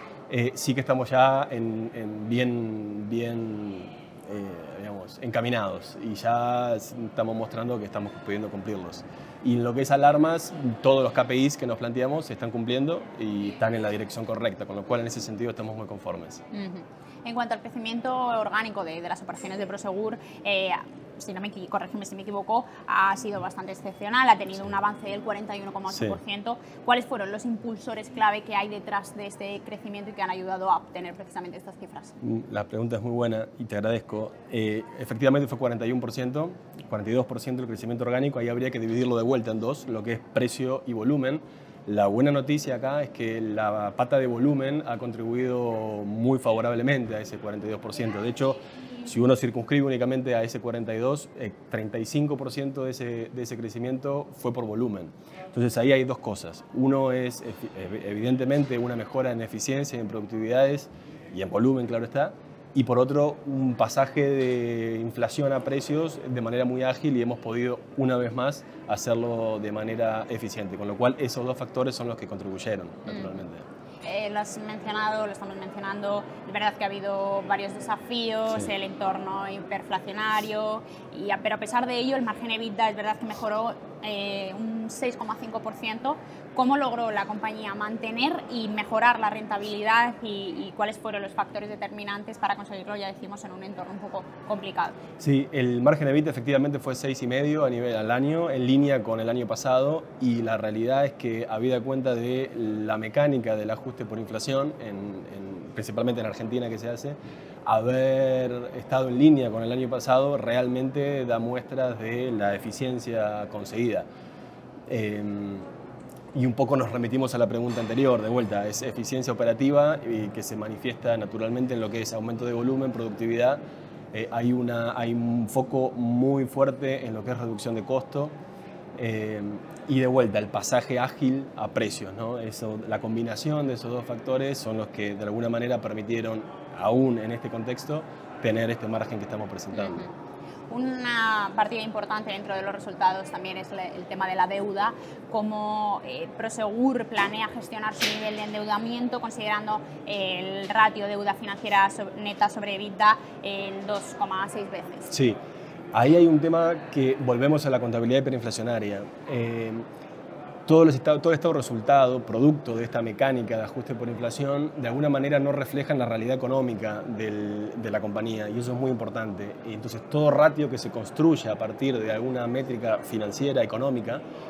eh, sí que estamos ya en, en bien, bien eh, digamos, encaminados y ya estamos mostrando que estamos pudiendo cumplirlos. Y en lo que es alarmas, todos los KPIs que nos planteamos se están cumpliendo y están en la dirección correcta, con lo cual en ese sentido estamos muy conformes. En cuanto al crecimiento orgánico de, de las operaciones de Prosegur, eh, si no me corrígeme si me equivoco, ha sido bastante excepcional, ha tenido un avance del 41,8%. ¿Cuáles fueron los impulsores clave que hay detrás de este crecimiento y que han ayudado a obtener precisamente estas cifras? Mm, la pregunta es muy buena y te agradezco. Eh, efectivamente fue 41%, 42% del crecimiento orgánico, ahí habría que dividirlo de vuelta en dos, lo que es precio y volumen. La buena noticia acá es que la pata de volumen ha contribuido muy favorablemente a ese 42%. De hecho, si uno circunscribe únicamente a ese 42, 35% eh, de ese, de ese crecimiento fue por volumen. Entonces ahí hay dos cosas. Uno es evidentemente una mejora en eficiencia y en productividades y en volumen, claro está. Y por otro, un pasaje de inflación a precios de manera muy ágil y hemos podido una vez más hacerlo de manera eficiente. Con lo cual esos dos factores son los que contribuyeron, mm. naturalmente. Eh, lo has mencionado, lo estamos mencionando, es verdad que ha habido varios desafíos, el entorno hiperflacionario, y pero a pesar de ello el margen EBITDA es verdad que mejoró eh, un 6,5%. ¿Cómo logró la compañía mantener y mejorar la rentabilidad y, cuáles fueron los factores determinantes para conseguirlo, ya decimos, en un entorno un poco complicado? Sí, el margen EBITDA efectivamente fue 6,5 a nivel al año, en línea con el año pasado, y la realidad es que, habida cuenta de la mecánica del ajuste por inflación, principalmente en Argentina que se hace, haber estado en línea con el año pasado realmente da muestras de la eficiencia conseguida. Em, y un poco nos remitimos a la pregunta anterior, de vuelta, es eficiencia operativa y que se manifiesta naturalmente en lo que es aumento de volumen, productividad. Eh, hay, una, hay un foco muy fuerte en lo que es reducción de costo em, y de vuelta el pasaje ágil a precios. ¿no? Eso, la combinación de esos dos factores son los que de alguna manera permitieron aún en este contexto, tener este margen que estamos presentando. Una partida importante dentro de los resultados también es el tema de la deuda, cómo eh, Prosegur planea gestionar su nivel de endeudamiento considerando el ratio deuda financiera neta sobre EBITDA en 2,6 veces. Sí, ahí hay un tema que volvemos a la contabilidad hiperinflacionaria. Eh, todo estado, todo estado resultado, producto de esta mecánica de ajuste por inflación, de alguna manera no reflejan la realidad económica de la compañía y eso es muy importante. Y entonces todo ratio que se construye a partir de alguna métrica financiera, económica,